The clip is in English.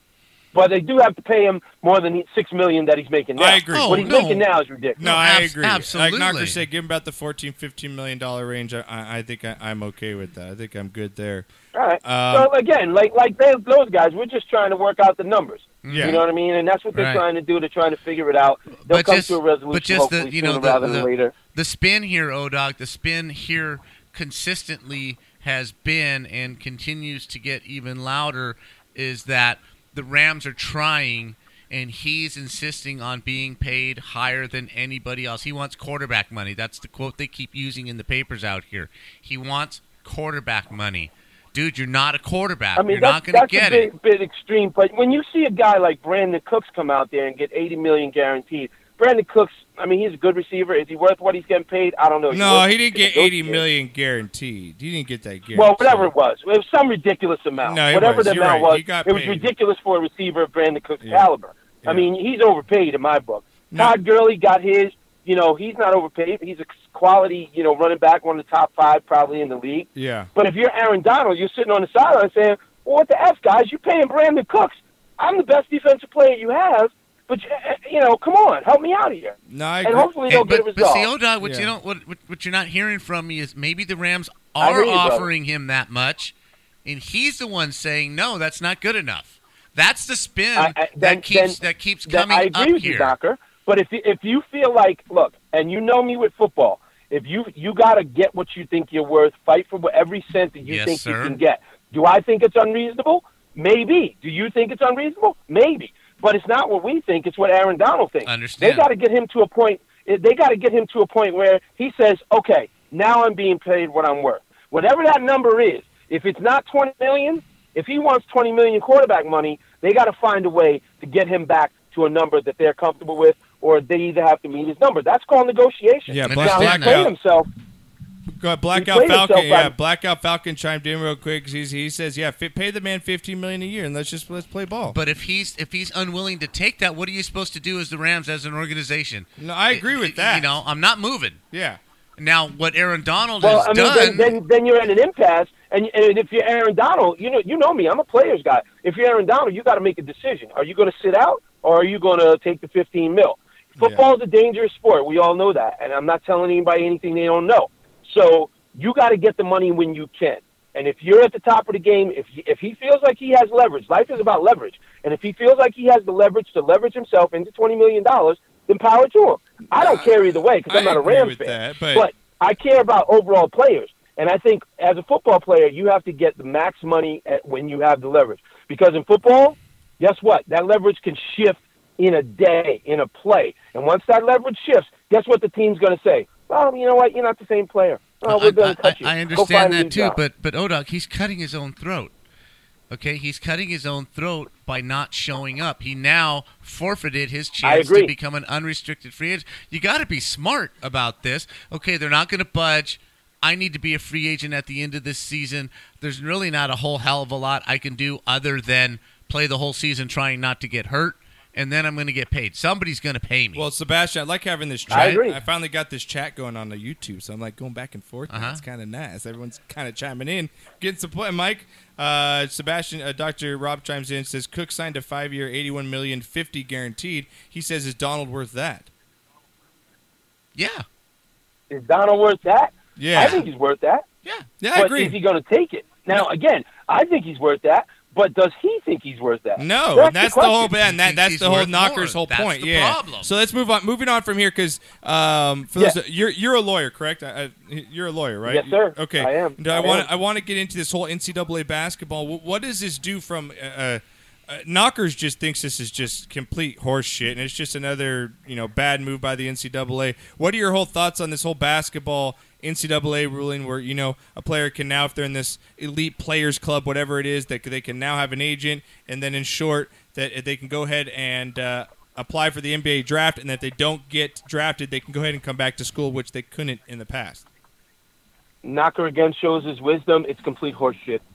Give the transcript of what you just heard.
But they do have to pay him more than he- six million that he's making now. I agree. What he's Oh, no. making now is ridiculous. No, No, I abs- agree. absolutely. Like Knocker said, give him about the 14 $15 million dollar range. I, I I think I, I'm okay with that. I think I'm good there. All right. Um, so again, like like they, those guys, we're just trying to work out the numbers. Yeah. You know what I mean? And that's what they're Right. trying to do. They're trying to figure it out. They'll But come just- to a resolution but just the- hopefully you know, sooner the- rather than the- later. The spin here, Odoc, the spin here consistently has been and continues to get even louder is that the Rams are trying and he's insisting on being paid higher than anybody else. He wants quarterback money. That's the quote they keep using in the papers out here. He wants quarterback money. Dude, you're not a quarterback. I mean, you're that's, not going to that's get a it. bit, bit extreme. But when you see a guy like Brandon Cooks come out there and get eighty million guaranteed, Brandon Cooks, I mean, he's a good receiver. Is he worth what he's getting paid? I don't know. No, worth- he didn't get those 80 kids. million guaranteed. He didn't get that guaranteed. Well, whatever it was, it was some ridiculous amount. No, it whatever was. the You're amount right. He was, got it was paid. ridiculous for a receiver of Brandon Cook's Yeah. caliber. Yeah. I mean, he's overpaid in my book. No. Todd Gurley got his. You know, he's not overpaid. He's a quality, you know, running back, one of the top five probably in the league. Yeah. But if you're Aaron Donald, you're sitting on the sideline saying, "Well, what the f, guys? You're paying Brandon Cooks. I'm the best defensive player you have, but you- you know, come on, help me out here." No, I And agree. hopefully they'll And- but, get but a result. see, Odai, what Yeah. you don't, what, what, what you're not hearing from me is maybe the Rams I hear are you, brother. offering him that much, and he's the one saying no, that's not good enough. That's the spin I- I- then- that keeps then- that keeps that coming I agree up with here. you, Docker. But if if you feel like, look, and you know me with football, if you you got to get what you think you're worth, fight for every cent that you Yes, think sir. you can get. Do I think it's unreasonable? Maybe. Do you think it's unreasonable? Maybe. But it's not what we think; it's what Aaron Donald thinks. Understand. They got to get him to a point. eh, They got to get him to a point where he says, "Okay, now I'm being paid what I'm worth." Whatever that number is, if it's not twenty million, if he wants twenty million quarterback money, they got to find a way to get him back to a number that they're comfortable with, or they either have to meet his number. That's called negotiation. Yeah, Black- now, Blackout. he's played himself. Go ahead, He Blackout played Falcon. himself Yeah, on- Blackout Falcon chimed in real quick. 'cause He's, he says, "Yeah, fi- pay the man fifteen million a year, and let's just let's play ball." But if he's if he's unwilling to take that, what are you supposed to do as the Rams as an organization? no, I agree with Y- that. You know, I'm not moving. yeah, Now, what Aaron Donald Well, has I mean, done, then, then then you're at an impasse. And, and if you're Aaron Donald, you know you know me. I'm a players guy. If you're Aaron Donald, you got to make a decision. Are you going to sit out or are you going to take the 15 mil? Football's a dangerous sport. We all know that, and I'm not telling anybody anything they don't know. So you got to get the money when you can. And if you're at the top of the game, if he, if he feels like he has leverage, life is about leverage. And if he feels like he has the leverage to leverage himself into 20 million dollars, then power to him. I don't care either way because I'm I not a agree Rams with fan. that, but- but I care about overall players. And I think as a football player, you have to get the max money at, when you have the leverage. Because in football, guess what? That leverage can shift in a day, in a play. And once that leverage shifts, guess what the team's going to say? Well, you know what? You're not the same player. Oh, we're I, going to I- cut you. I Go understand find a new that too, job. but but Odoc, he's cutting his own throat. Okay, he's cutting his own throat by not showing up. He now forfeited his chance to agree. become an unrestricted free agent. You got to be smart about this. Okay, they're not going to budge. I need to be a free agent at the end of this season. There's really not a whole hell of a lot I can do other than play the whole season trying not to get hurt, and then I'm going to get paid. Somebody's going to pay me. Well, Sebastian, I like having this chat. I agree. finally got this chat going on the YouTube, so I'm like going back and forth. Uh-huh. now. It's kind of nice. Everyone's kind of chiming in, getting some play. Mike, uh, Sebastian, uh, Doctor Rob chimes in, says Cook signed a five-year, eighty-one million, fifty guaranteed. He says, "Is Donald worth that?" yeah, Is Donald worth that? Yeah. I think he's worth that. yeah. Yeah, but I agree. is he going to take it? Now, again, I think he's worth that, but does he think he's worth that? No, and that's the, question. whole man. He That, thinks that's he's the whole worth knocker's more. whole That's point. the yeah. problem. So let's move on. Moving on from here, because um, for those Yeah. you're you're a lawyer, correct? I, I, you're a lawyer, right? Yes, sir. Okay. I am. Do I I want am. I want to get into this whole NCAA basketball. Wh- What does this do from uh, uh, uh, Knockers just thinks this is just complete horse shit, and it's just another you know bad move by the NCAA. What are your whole thoughts on this whole basketball NCAA ruling, where you know a player can now, if they're in this elite players club, whatever it is, that they can now have an agent, and then in short, that uh, they can go ahead and uh, apply for the NBA draft, and that they don't get drafted, they can go ahead and come back to school, which they couldn't in the past. Knocker again shows his wisdom. It's complete horseshit.